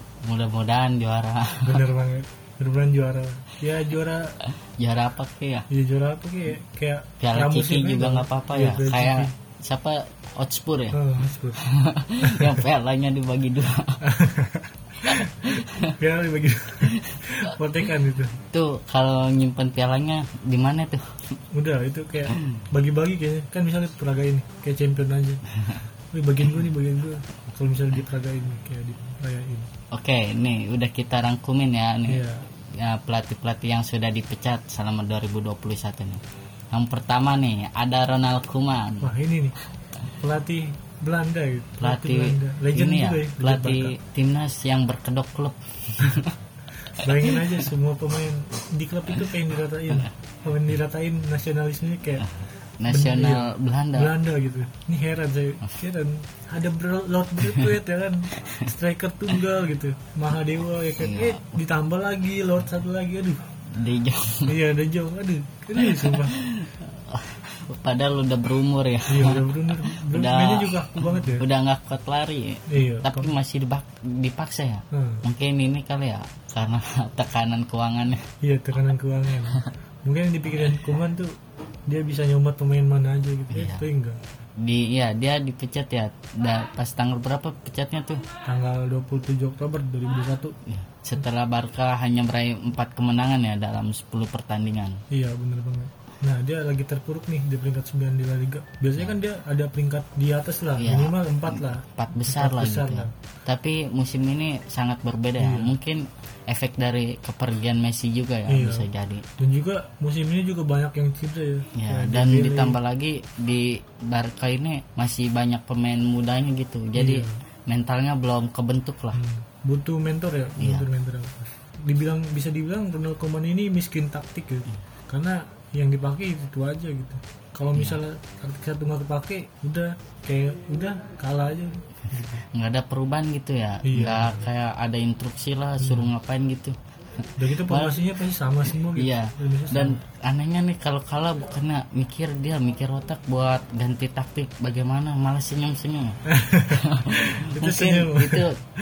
mudah-mudahan juara bener banget beneran juara ya juara juara apa sih ya ya juara apa kayak kayak Piala Rambut Ciki siapa juga itu? nggak apa-apa Iya, ya Piala kayak Ciki. siapa Hotspur ya Oh, Hotspur. yang pialanya dibagi dua Piala dibagi dua. Potekan itu. tuh kalau nyimpen pialanya di mana tuh Udah itu kayak bagi-bagi kayaknya. Kan misalnya peragain kayak champion aja. Wih, bagian gue nih, bagian gue. Kalau misalnya diperagain nih, kayak dirayain. oke nih udah kita rangkumin ya nih Iya. Ya, pelatih-pelatih yang sudah dipecat selama 2021 nih yang pertama nih ada Ronald Koeman Wah, ini nih. Pelatih Belanda gitu. pelatih Belanda. Legend ini ya juga ya. legend pelatih Belanda. timnas yang berkedok klub Bayangin aja semua pemain di klub itu pengen diratain. Pengen diratain nasionalismenya kayak nasional Belanda iya. Belanda gitu. Ini heran saya, heran. Ada Bro- Lord Braithwaite ya kan, striker tunggal gitu, Mahadewa ya kan. Eh, ditambah lagi Lord satu lagi, aduh. di Iya, ada jauh, aduh. Aduh, sumpah. padahal udah berumur ya Iya, udah berundur. Belum Udah. mainnya juga aku banget ya. udah nggak kuat lari Iya. tapi masih dibak- dipaksa ya Hmm. mungkin ini kali ya karena tekanan keuangannya Iya, tekanan keuangan. Mungkin yang dipikirin Kuman tuh dia bisa nyomat pemain mana aja gitu. Eh, tapi enggak. di ya dia dipecat ya Da- pas tanggal berapa pecatnya tuh Tanggal 27 Oktober 2021. Ya, setelah Barca hanya meraih 4 kemenangan ya dalam 10 pertandingan Iya bener banget Nah dia lagi terpuruk nih di peringkat 9 di La Liga Biasanya kan dia ada peringkat di atas lah Iya. Minimal 4 lah empat besar Empat lah besar gitu ya. lah. tapi musim ini sangat berbeda ya mungkin efek dari kepergian Messi juga ya Iya. bisa jadi Dan juga musim ini juga banyak yang cedera ya Ya, Kayak dan Dembele. ditambah lagi di Barca ini masih banyak pemain mudanya Iya. gitu. Jadi mentalnya belum kebentuk lah. Butuh mentor ya Iya. Butuh mentor yang pas. dibilang bisa dibilang Ronald Koeman ini miskin taktik Iya. gitu karena yang dipakai itu, itu aja gitu kalau Iya. misalnya taktik satu nggak kepake udah kayak udah kalah aja nggak ada perubahan gitu ya Hmm. Iya. nggak kayak ada instruksi lah suruh ngapain gitu udah gitu formasinya pasti sama semua gitu iya Indonesia sama. dan anehnya nih kalau kalah bukannya mikir dia mikir otak buat ganti taktik bagaimana malah senyum senyum Itu mungkin senyum. itu